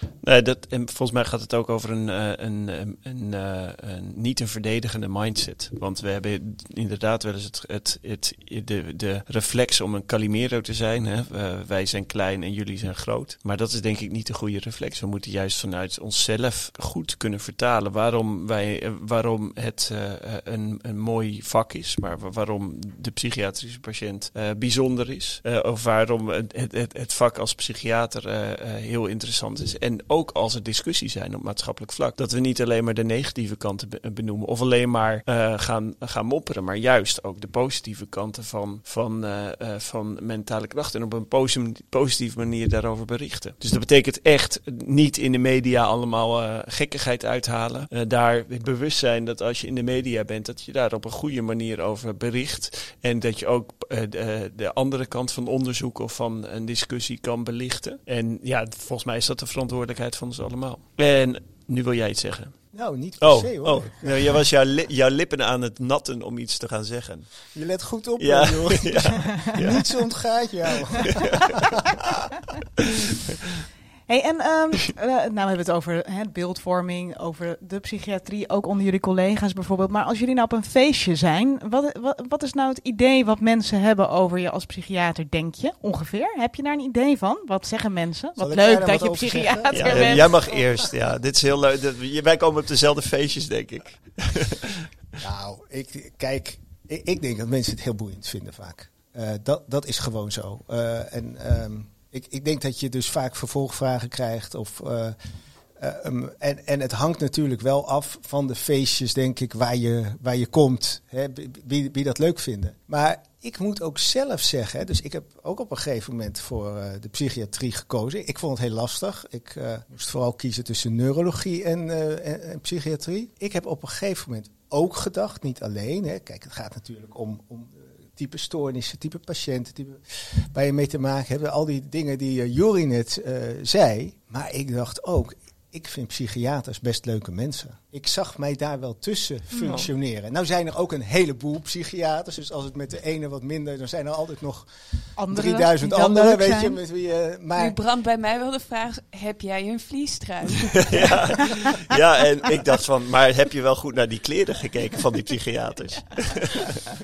Nee, dat, en volgens mij gaat het ook over een, uh, een, een, een, uh, een, niet een verdedigende mindset. Want we hebben inderdaad wel eens het, het, het, de, de reflex om een Calimero te zijn. Hè? Uh, wij zijn klein en jullie zijn groot. Maar dat is denk ik niet de goede reflex. We moeten juist vanuit onszelf goed kunnen vertalen waarom, wij, waarom het een, een mooi vak is. Maar waarom de psychiatrische patiënt bijzonder is. of waarom het, het, het vak als psychiater uh, heel interessant is. En ook als er discussies zijn op maatschappelijk vlak. Dat we niet alleen maar de negatieve kanten benoemen of alleen maar uh, gaan, gaan mopperen. Maar juist ook de positieve kanten van, van, uh, van mentale kracht. En op een positieve manier daarover berichten. Dus dat betekent echt niet in de media allemaal gekkigheid uithalen. daar bewust zijn dat als je in de media bent, dat je daar op een goede manier over bericht. En dat je ook de, de andere kant van onderzoek of van een discussie kan belichten. En ja, volgens mij is dat de verantwoordelijkheid van ons allemaal. En nu wil jij iets zeggen. Nou, niet per oh, se hoor. Oh. Nou, jij was jouw, li jouw lippen aan het natten om iets te gaan zeggen. Je let goed op, ja. joh. ja. ja. Niets ontgaat jou. Hey, en um, nou, we hebben het over hè, beeldvorming, over de psychiatrie, ook onder jullie collega's bijvoorbeeld. Maar als jullie nou op een feestje zijn, wat, wat, wat, is nou het idee wat mensen hebben over je als psychiater, denk je? Ongeveer? Heb je daar een idee van? Wat zeggen mensen? Wat leuk dat je psychiater ja, bent. Jij mag eerst, ja. Dit is heel leuk. Wij komen op dezelfde feestjes, denk ik. nou, ik, kijk, ik, ik, denk dat mensen het heel boeiend vinden vaak. Uh, dat, dat is gewoon zo. Uh, en... Um, ik, ik denk dat je dus vaak vervolgvragen krijgt. Of, uh, um, en, en het hangt natuurlijk wel af van de feestjes, denk ik, waar je, waar je komt. Hè, wie, wie dat leuk vinden. Maar ik moet ook zelf zeggen, dus ik heb ook op een gegeven moment voor uh, de psychiatrie gekozen. Ik vond het heel lastig. Ik moest vooral kiezen tussen neurologie en, en, en, psychiatrie. Ik heb op een gegeven moment ook gedacht, niet alleen. Hè, kijk, het gaat natuurlijk om, om type stoornissen, type patiënten, type, waar je mee te maken hebt. Al die dingen die uh, Jori net uh, zei. Maar ik dacht ook, ik vind psychiaters best leuke mensen. Ik zag mij daar wel tussen functioneren. Nou zijn er ook een heleboel psychiaters. Dus als het met de ene wat minder, dan zijn er altijd nog andere, 3000 anderen. Weet je, met wie, uh, maar... Nu brandt bij mij wel de vraag, heb jij een vliestrui? ja, ja, en ik dacht van, maar heb je wel goed naar die kleren gekeken van die psychiaters?